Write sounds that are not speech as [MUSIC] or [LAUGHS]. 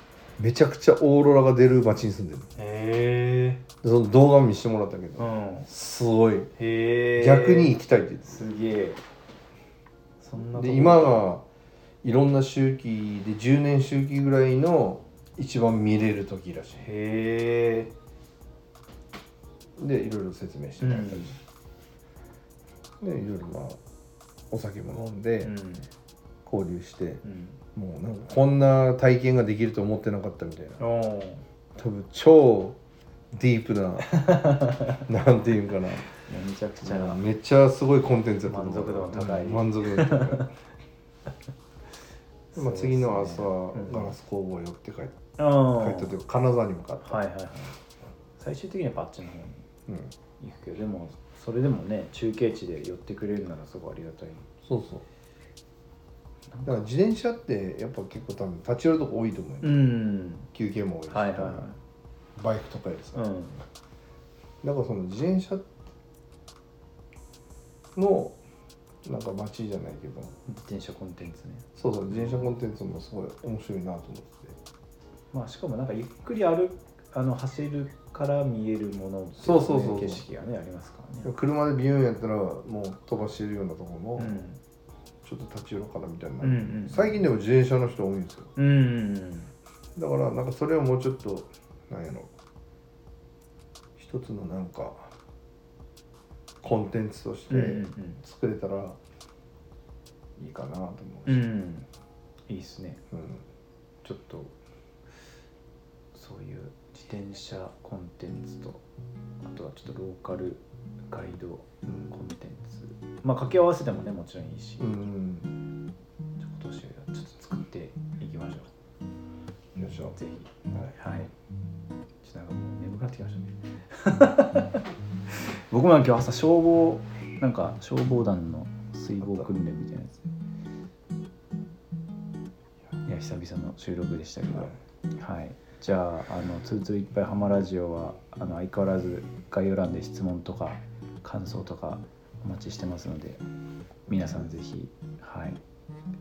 めちゃくちゃオーロラが出る町に住んでるへでその動画を見せてもらったけえうどんすごいへえ逆に行きたいって言ってたすげえそんなとでこ今がいろんな周期で10年周期ぐらいの一番見れる時らしへえいでいろいろ説明してうもらったりん、でいろいろまあお酒も飲んでうん交流して、うん、もうなんかこんな体験ができると思ってなかったみたいなおお多分超ディープな [LAUGHS] なんていうんかなめちゃくちゃなめっちゃすごいコンテンツだと思う満足度の高いうん満足度 [LAUGHS] の高いまあ次の朝、そうですねうんガラス工房寄って帰って帰っうんたというか金沢に向かったはいはいはい最終的にはパッチの方にうん、行くけどでもそれでもね中継地で寄ってくれるならすごいありがたいそうそうだから自転車ってやっぱ結構多分立ち寄るとこ多いと思うよ、うん休憩も多いし、はいはいはいバイクとかよりさ、うんだからその自転車のなんか街じゃないけど自転車コンテンツねそうそう自転車コンテンツもすごい面白いなと思ってまあしかもなんかゆっくり歩くあの走るから見えるものっていそうそうそう景色がねありますからてね車でビューンやったらもう飛ばしてるようなところもうんちょっと立ち寄ろうかなみたいな、うんうん最近でも自転車の人多いんですようんうんうんだからなんかそれをもうちょっとなんやろ一つのなんかコンテンツとしうんうんうてん作れたらいいかなと思ううし、んいいっすねうんちょっとそういう自転車コンテンツとあとはちょっとローカルガイドうんコンテンツまあ掛け合わせてもねもちろんいいし、うんじゃあ今年はちょっと作っていきましょよいしょうぜひはいはいちょっとなんかもう眠くなってきましたね僕もなんか今日朝消防なんか消防団の水防訓練みたいなやついや久々の収録でしたけど、はいはい、じゃああの「つるつるいっぱいハマラジオは」あの相変わらず概要欄で質問とか感想とかお待ちしてますので皆さんぜひ、はい、